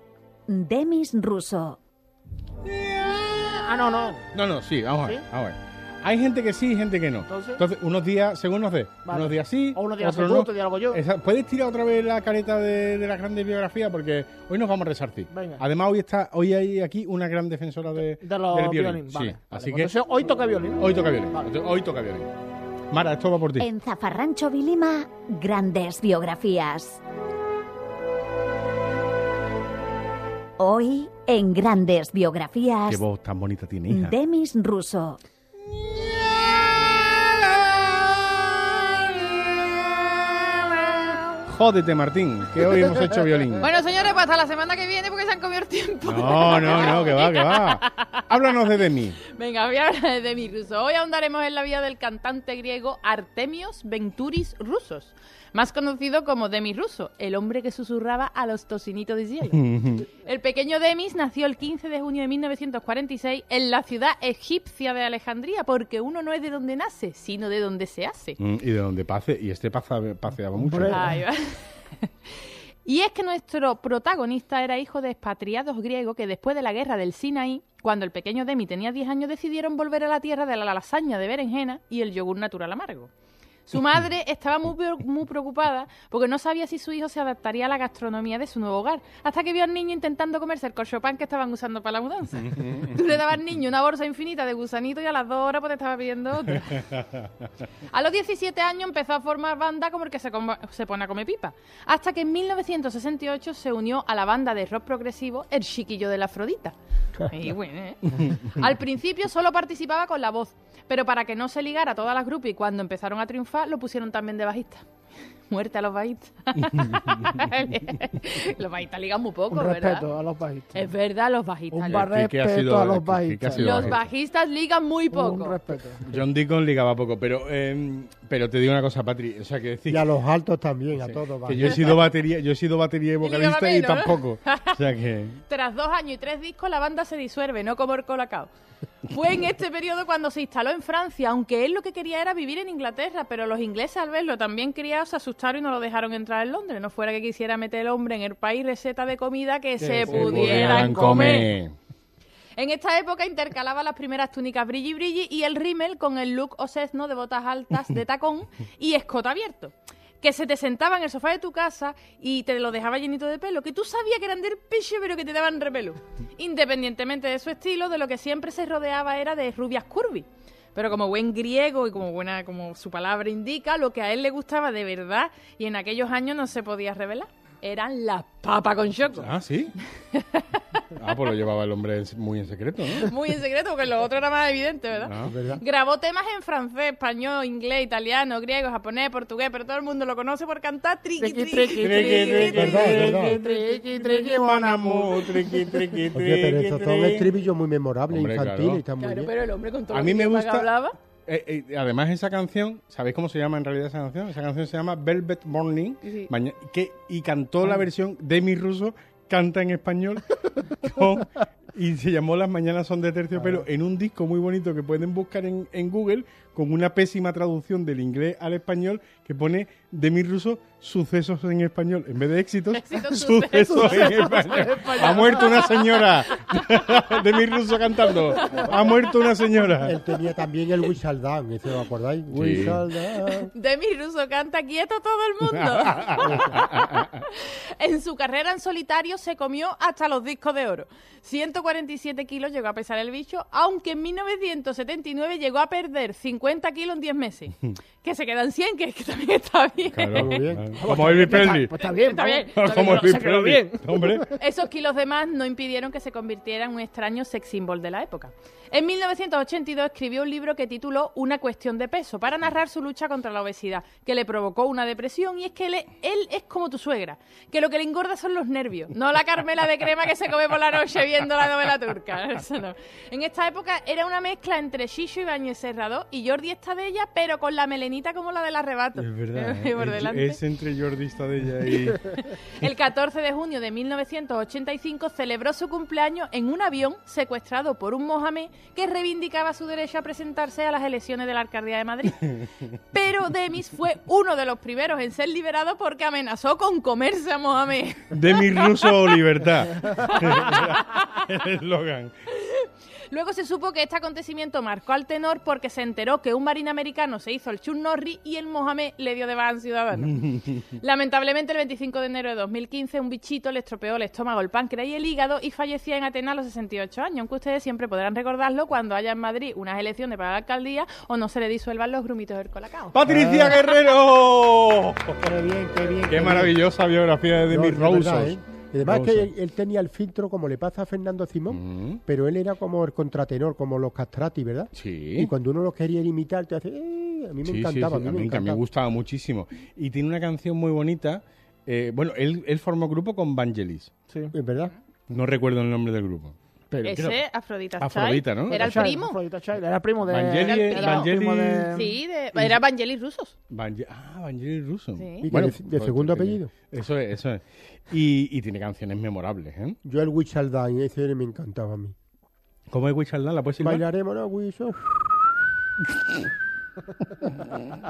Demis Russo. Ah, no, no. No, no, sí, vamos a ver. ¿Sí? vamos a ver. Hay gente que sí y gente que no. Entonces- unos días, según nos dé, Vale. unos días sí, O unos días otros tú, no. otro día lo hago yo. Esa- ¿Puedes tirar otra vez la careta de, de las grandes biografías? Porque hoy nos vamos a resarcir. Venga. Además, hoy está, hoy hay aquí una gran defensora de, De los del violín, violín. vale. sí. vale, Así pues que entonces hoy toca violín. hoy toca violín. Hoy toca violín. Mara, esto va por ti. En Zafarrancho Vilima, grandes biografías. Hoy, en grandes biografías, Qué voz tan bonita tiene, hija. Demis Russo. Jódete, Martín, que hoy hemos hecho violín. Bueno, señores, pues hasta la semana que viene porque se han comido el tiempo. No, no, no, que va, que va. Háblanos de Demi. Venga, voy a hablar de mi ruso. Hoy ahondaremos en la vida del cantante griego Artemios Venturis Rusos, más conocido como Demis Russo, el hombre que susurraba a los tocinitos de hielo. El pequeño Demis nació el 15 de junio de 1946 en la ciudad egipcia de Alejandría, porque uno no es de donde nace, sino de donde se hace. Mm, Y de donde pase, y este pasa- paseaba mucho. Ahí va. Y es que nuestro protagonista era hijo de expatriados griegos que después de la guerra del Sinaí, cuando el pequeño Demi tenía 10 años, decidieron volver a la tierra de la lasaña de berenjena y el yogur natural amargo. Su madre estaba muy, pre- muy preocupada porque no sabía si su hijo se adaptaría a la gastronomía de su nuevo hogar, hasta que vio al niño intentando comerse el corchopán que estaban usando para la mudanza. Tú le dabas al niño una bolsa infinita de gusanito y a las dos horas pues te estaba pidiendo otra. A los 17 años empezó a formar banda como el que se, coma- se pone a comer pipa, hasta que en 1968 se unió a la banda de rock progresivo El Chiquillo de la Afrodita. Y bueno, ¿eh? Al principio solo participaba con la voz, pero para que no se ligara a todas las grupos y cuando empezaron a triunfar lo pusieron también de bajista. Muerte a los bajistas. los bajistas ligan muy poco, Un ¿verdad? respeto a los bajistas. Eh, Es verdad, los bajistas. Un ligan. bar- ¿Qué- qué Este, ha Respeto sido- a los qué- qué ha bajistas. sido Los bajista? bajistas ligan muy Un poco. respeto. John Deacon ligaba poco, pero, eh, pero te digo una cosa, Patri. O sea, que decir Y a los altos también, a todos. que vale. yo he sido batería, yo he sido batería y vocalista y ligaba menos, tampoco. O sea que. Tras dos años y tres discos, la banda se disuelve, no como el Colacao. Fue en este periodo cuando se instaló en Francia, aunque él lo que quería era vivir en Inglaterra, pero los ingleses al verlo también criado se asustaron y no lo dejaron entrar en Londres. No fuera que quisiera meter el hombre en el país receta de comida que, se, pudieran comer. En esta época intercalaba las primeras túnicas brilli brilli y el rímel con el look osesno de botas altas de tacón y escote abierto. Que se te sentaba en el sofá de tu casa y te lo dejaba llenito de pelo, que tú sabías que eran del piche pero que te daban repelo. Independientemente de su estilo, de lo que siempre se rodeaba era de rubias curvy. Pero como buen griego y como buena, como su palabra indica, lo que a él le gustaba de verdad y en aquellos años no se podía revelar. eran las papas con choco. Ah, sí. Ah, pues lo llevaba el hombre en- muy en secreto, ¿no? Muy en secreto, porque lo otro era más evidente, ¿verdad? Ah, es verdad. Grabó temas en francés, español, inglés, italiano, griego, japonés, portugués, pero todo el mundo lo conoce por cantar triqui triqui triqui triqui, triqui, triqui, triqui, mon amour. Oye, pero estos son estribillos muy memorables, Hombre, infantiles, claro. están muy Claro, bien. pero el hombre con todo A lo mí que me idioma gusta- que hablaba. Eh, eh, además, esa canción, ¿sabéis cómo se llama en realidad esa canción? Esa canción se llama Velvet Morning Sí. maña- que, y cantó la versión de mi ruso, canta en español con- y se llamó Las Mañanas son de terciopelo en un disco muy bonito que pueden buscar en, en Google con una pésima traducción del inglés al español que pone de mi ruso sucesos en español en vez de éxitos, Éxitos, sucesos, sucesos en en español. español. Ha muerto una señora de mi ruso cantando. Ha muerto una señora. Él tenía también el We Shall Down, ¿ese lo acordáis? We Sí. Shall Down. Demi Russo canta quieto todo el mundo. en su carrera en solitario se comió hasta los discos de oro. 147 kilos llegó a pesar el bicho, aunque en 1979 llegó a perder 50 kilos en 10 meses. Que se quedan 100, que, que también está bien. Claro, Muy bien. claro. Como Elvis Presley. Pues está bien, Está vamos. bien. Como Elvis quedó Presley. Hombre. Esos kilos de más no impidieron que se convirtiera en un extraño sex symbol de la época. En 1982 escribió un libro que tituló Una cuestión de peso para narrar su lucha contra la obesidad, que le provocó una depresión y es que él, es- él es como tu suegra, que lo que le engorda son los nervios, no la Carmela de crema que se come por la noche viendo la novela turca. Eso no. En esta época era una mezcla entre Chicho Ibáñez Serrador y Jordi Estadella, pero con la melenita como la del arrebato. Es verdad. Por ¿eh? delante. Es, es entre Jordista de ella y. El 14 de junio de 1985 celebró su cumpleaños en un avión secuestrado por un Mohamed que reivindicaba su derecho a presentarse a las elecciones de la alcaldía de Madrid. Pero Demis fue uno de los primeros en ser liberado porque amenazó con comerse a Mohamed. De mi ruso o libertad. El eslogan. Luego se supo que este acontecimiento marcó al tenor porque se enteró que un marino americano se hizo el Chun Norris y el Mohamed le dio de baja a un ciudadano. Lamentablemente, el 25 de enero de 2015, un bichito le estropeó el estómago, el páncreas y el hígado y fallecía en Atenas a los 68 años, aunque ustedes siempre podrán recordarlo cuando haya en Madrid unas elecciones para la alcaldía o no se le disuelvan los grumitos del colacao. ¡Patricia Guerrero! Qué bien, qué bien. Ah. ¡Qué maravillosa biografía de No, Demi es verdad, Rusos! ¿eh? Y Además que Rusos. Mm. él, él tenía el filtro como le pasa a Fernando Simón, pero él era como el contratenor, como los castrati, ¿verdad? Y Sí. cuando uno los quería imitar, te hace... "Eh", a mí me Sí, sí, encantaba, sí, a mí me que encantaba. gustaba muchísimo. Y tiene una canción muy bonita. eh, bueno, él, él formó grupo con Vangelis. Sí. Es verdad. No recuerdo el nombre del grupo. Pero Ese, Afrodita, Child, Afrodita, ¿no? Era el Child, primo. Afrodita Child, Era primo de... Vangelis- era el Vangelis- primo de- Sí, de- era Vangelis Rusos. Vange- ah, Vangelis Russo. Sí. Y que de- de segundo apellido. pues, Eso es, eso es. Y, y tiene canciones memorables, ¿eh? Yo el We Shall Down, ese me encantaba a mí. ¿Cómo es Wichardan? ¿La puedes silbar? Bailaremos, ¿no? We Shall-